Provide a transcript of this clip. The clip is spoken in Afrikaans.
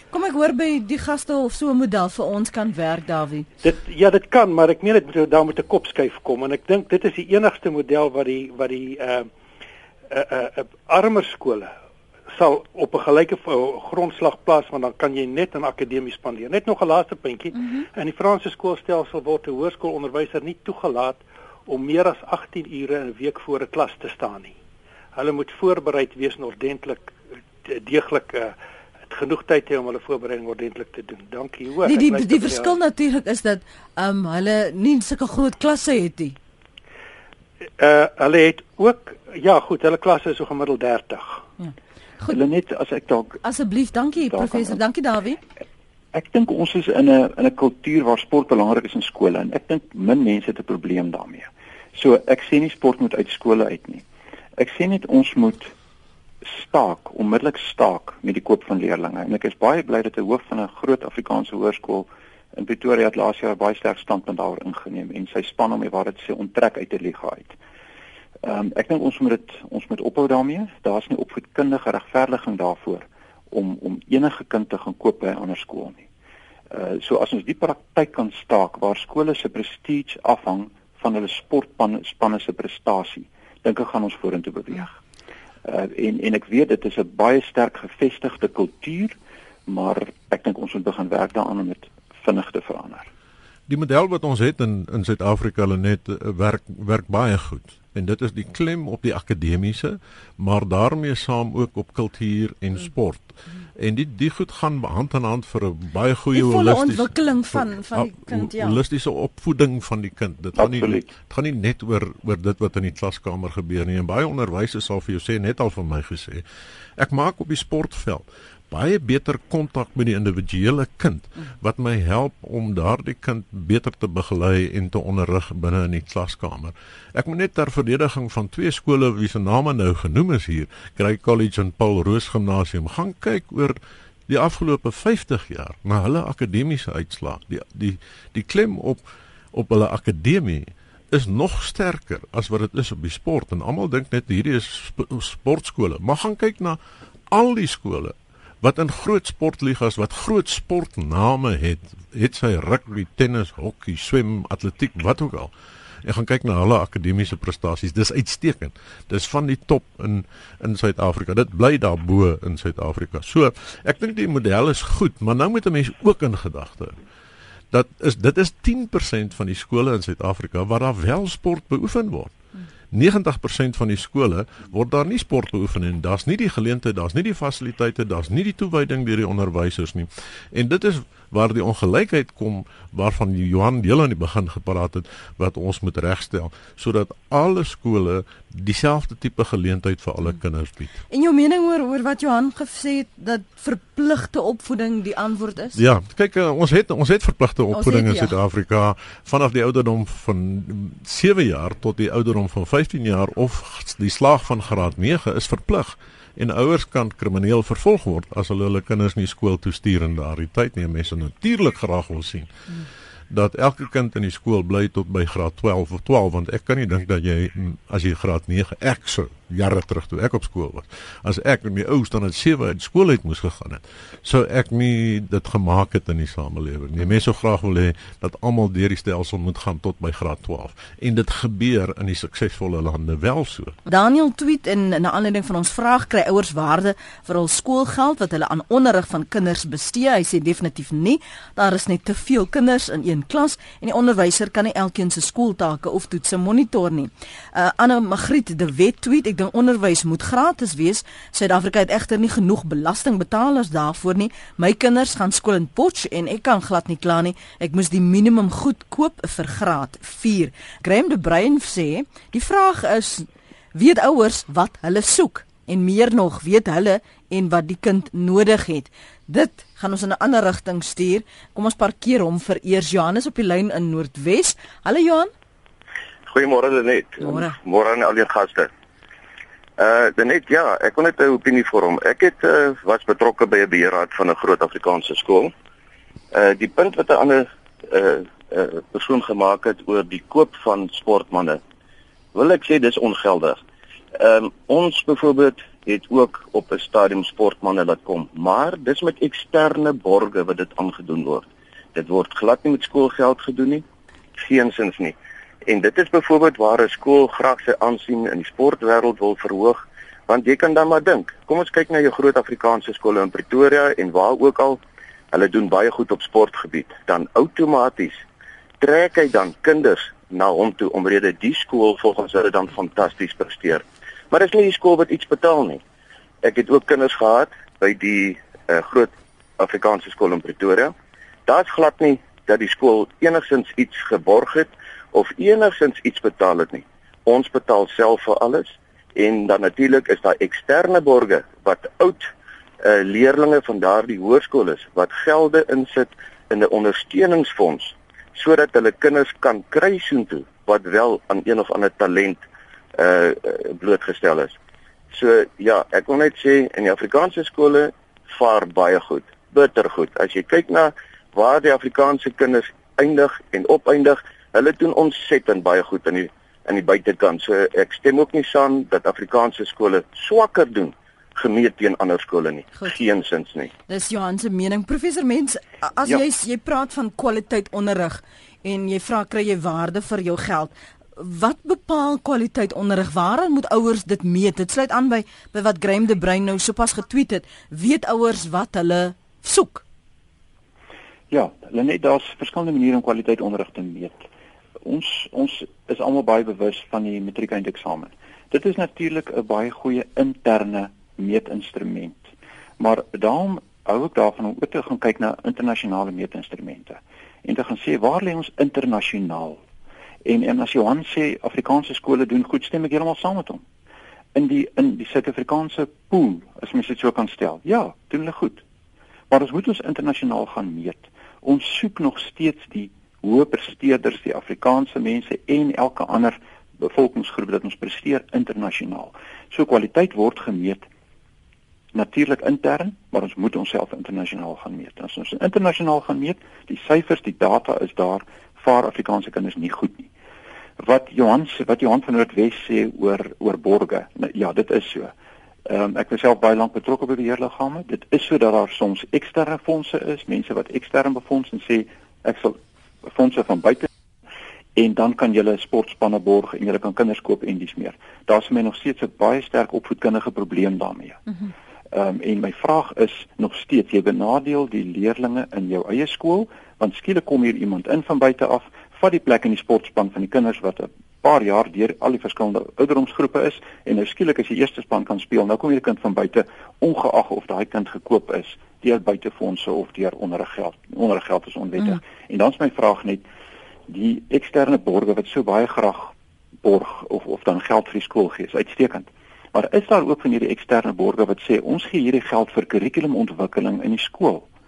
Kom ek hoor by die gaste of so 'n model vir ons kan werk, Dawie. Dit ja, dit kan, maar ek meen dit moet daar met 'n kop skuif kom en ek dink dit is die enigste model wat die wat die uh uh, uh, uh armer skole sal op 'n gelyke grondslag plaas want dan kan jy net in akademie spandeer. Net nog 'n laaste puntjie. Mm -hmm. In die Franse skoolstelsel word 'n hoërskoolonderwyser nie toegelaat om meer as 18 ure in 'n week voor 'n klas te staan nie. Hulle moet voorbereid wees en ordentlik deeglik uh, genoeg tyd hê om hulle voorbereiding ordentlik te doen. Dankie hoor. Die die, die, die verskil natuurlik is dat ehm um, hulle nie sulke groot klasse het nie. Uh hulle het ook ja, goed, hulle klasse is so gemiddeld 30. Goed. Hulle net as ek dalk Asseblief, dankie professor. Dankie Dawie. Ek dink ons is in 'n in 'n kultuur waar sport belangrik is in skole en ek dink min mense het 'n probleem daarmee. So ek sê nie sport moet uit skole uit nie. Ek sê net ons moet staak, onmiddellik staak met die koop van leerdlinge. En ek is baie bly dat 'n hoof van 'n groot Afrikaanse hoërskool in Pretoria het laas jaar baie sterk standpunt daaroor ingeneem en sy span hom waar dit sê onttrek uit die liga uit. Ehm um, ek dink ons moet dit ons moet ophou daarmee. Daar's nie opvoedkundige regverdiging daarvoor om om enige kind te gaan koop by 'n ander skool nie. Uh so as ons die praktyk kan staak waar skole se prestige afhang van hulle sportspanne se prestasie, dink ek gaan ons vorentoe beweeg. Uh en en ek weet dit is 'n baie sterk gevestigde kultuur, maar ek dink ons moet begin werk daaraan om dit vinnig te verander. Die model wat ons het in in Suid-Afrika hulle net uh, werk werk baie goed en dit is die klem op die akademiese maar daarmee saam ook op kultuur en sport. En die die goed gaan hand aan hand vir 'n baie goeie holistiese ontwikkeling van van die kind ja. Holistiese opvoeding van die kind. Dit gaan nie dit gaan nie net oor oor dit wat in die klaskamer gebeur nie. En baie onderwysers sal vir jou sê net al vir my gesê. Ek maak op die sportveld baie beter kontak met die individuele kind wat my help om daardie kind beter te begelei en te onderrig binne in die klaskamer. Ek moet net ter verdediging van twee skole wie se name nou genoem is hier, Grey College en Paul Roos Gimnasium, gaan kyk oor die afgelope 50 jaar na hulle akademiese uitslae. Die die die klem op op hulle akademie is nog sterker as wat dit is op die sport en almal dink net hierdie is sp sportskole maar gaan kyk na al die skole wat in groot sportligas wat groot sportname het, het sy rugby, tennis, hokkie, swem, atletiek, wat ook al. en gaan kyk na hulle akademiese prestasies. Dis uitstekend. Dis van die top in in Suid-Afrika. Dit bly daar bo in Suid-Afrika. So, ek dink die model is goed, maar nou moet 'n mens ook in gedagte hou dat is dit is 10% van die skole in Suid-Afrika waar daar wel sport beoefen word. 90% van die skole word daar nie sport beoefen en daar's nie die geleenthede, daar's nie die fasiliteite, daar's nie die toewyding deur die onderwysers nie. En dit is waar die ongelykheid kom waarvan Johan deel aan die begin gepraat het wat ons moet regstel sodat alle skole dieselfde tipe geleentheid vir alle kinders bied. En jou mening oor oor wat Johan gesê het dat verpligte opvoeding die antwoord is? Ja, kyk uh, ons het ons het verpligte opvoeding het, in Suid-Afrika ja. vanaf die ouderdom van 7 jaar tot die ouderdom van 15 jaar of die slaag van graad 9 is verplig en ouers kan krimineel vervolg word as hulle hulle kinders nie skool toe stuur in daardie tyd nie. Mense natuurlik graag wil sien. Dat elke kind in die skool bly tot by graad 12 of 12 want ek kan nie dink dat jy as jy graad 9 ek so jare terug toe ek op skool was as ek met my ou het 7 uit skool uit moes gegaan het sou ek nie dit gemaak het in die samelewing nie. Mense sou graag wil hê dat almal deur die stelsel moet gaan tot by graad 12 en dit gebeur in die suksesvolle lande wel so. Daniel tweet in 'n aanleiding van ons vraag kry ouers waarde vir hul skoolgeld wat hulle aan onderrig van kinders bestee. Hy sê definitief nie. Daar is net te veel kinders in een klas en die onderwyser kan nie elkeen se skooltake of toetse monitor nie. Uh Anne Magriet de Wet tweet ek dink onderwys moet gratis wees. Suid-Afrika het egter nie genoeg belastingbetalers daarvoor nie. My kinders gaan skool in Potch en ek kan glad nie kla nie. Ek moes die minimum goed koop vir graad 4. Graham de Bruin sê, die vraag is weet ouers wat hulle soek en meer nog weet hulle en wat die kind nodig het. Dit gaan ons in 'n ander rigting stuur. Kom ons parkeer hom vir eers Johannes op die lyn in Noordwes. Hallo Johan. Goeiemôre net. Môre aan al die gaste. Uh net ja, ek wil net 'n opinie vorm. Ek het uh, was betrokke by 'n beheerraad van 'n groot Afrikaanse skool. Uh die punt wat 'n ander uh, uh persoon gemaak het oor die koop van sportmanne. Wil ek sê dis ongeldig. Ehm um, ons byvoorbeeld het ook op 'n stadium sportmanne laat kom, maar dis met eksterne borge wat dit aangedoen word. Dit word glad nie met skoolgeld gedoen nie. Geensins nie. En dit is byvoorbeeld waar 'n skool graag sy aansien in die sportwêreld wil verhoog, want jy kan dan maar dink. Kom ons kyk na jou groot Afrikaanse skole in Pretoria en waar ook al hulle doen baie goed op sportgebied, dan outomaties trek hy dan kinders na hom toe omrede die skool volgens hulle dan fantasties presteer. Maar dit is nie die skool wat iets betaal nie. Ek het ook kinders gehad by die uh, groot Afrikaanse skool in Pretoria. Daar's glad nie dat die skool enigsins iets geborg het of enigsins iets betaal het nie. Ons betaal self vir alles en dan natuurlik is daar eksterne borgers wat oud uh, leerdlinge van daardie hoërskool is wat gelde insit in 'n ondersteuningsfonds sodat hulle kinders kan kry soontoe wat wel aan een of ander talent uh blootgestel is. So ja, ek wil net sê in die Afrikaanse skole vaar baie goed, bitter goed. As jy kyk na waar die Afrikaanse kinders eindig en opeindig, hulle doen ontsettend baie goed in die in die buitekant. So ek stem ook nie saam dat Afrikaanse skole swakker doen gemeet teen ander skole nie. Geensins nie. Dis Johan se mening. Professor Mens, as ja. jy jy praat van kwaliteit onderrig en jy vra kry jy waarde vir jou geld, wat bepaal kwaliteit onderrig? Waaraan moet ouers dit meet? Dit sluit aan by by wat Graham de Bruin nou sopas getweet het. Weet ouers wat hulle soek? Ja, net daar's verskillende maniere om kwaliteit onderrig te meet. Ons ons is almal baie bewus van die matriekeindeeksamen. Dit is natuurlik 'n baie goeie interne meetinstrument. Maar daarom hou ek daarvan om ook te gaan kyk na internasionale meetinstrumente en te gaan sê waar lê ons internasionaal? En en as Johan sê Afrikaanse skole doen goed, stem ek heeltemal saam met hom. In die in die Suid-Afrikaanse pool, as mens dit so kan stel. Ja, doen hulle goed. Maar ons moet ons internasionaal gaan meet. Ons soek nog steeds die hoë presteerders, die Afrikaanse mense en elke ander bevolkingsgroep wat ons presteer internasionaal. So kwaliteit word gemeet natuurlik intern, maar ons moet onsself internasionaal gaan meet. As ons internasionaal gaan meet, die syfers, die data is daar, vaar Afrikaanse kinders nie goed nie wat Johan wat Johan van Noordwes sê oor oor borge. Nou, ja, dit is so. Ehm um, ek was self baie lank betrokke by beheerliggame. Dit is so dat daar soms eksterne fondse is, mense wat ekstern befonds en sê ek sal fondse van buite en dan kan julle sportspanne borg en julle kan kinders koop en dis meer. Daar's my nog steeds 'n baie sterk opvoedkundige probleem daarmee. Mhm. Ehm um, en my vraag is nog steeds jy benadeel die leerdlinge in jou eie skool want skielik kom hier iemand in van buite af vat die plek in die sportspan van die kinders wat 'n paar jaar deur al die verskillende ouderdomsgroepe is en nou skielik as die eerste span kan speel nou kom hier 'n kind van buite ongeag of daai kind gekoop is deur buitefondse of deur onderriggeld onderriggeld is onwettig mm. en dan is my vraag net die eksterne borgers wat so baie graag borg of of dan geld vir die skool gee, is uitstekend. Maar is daar ook van hierdie eksterne borgers wat sê ons gee hierdie geld vir kurrikulumontwikkeling in die skool?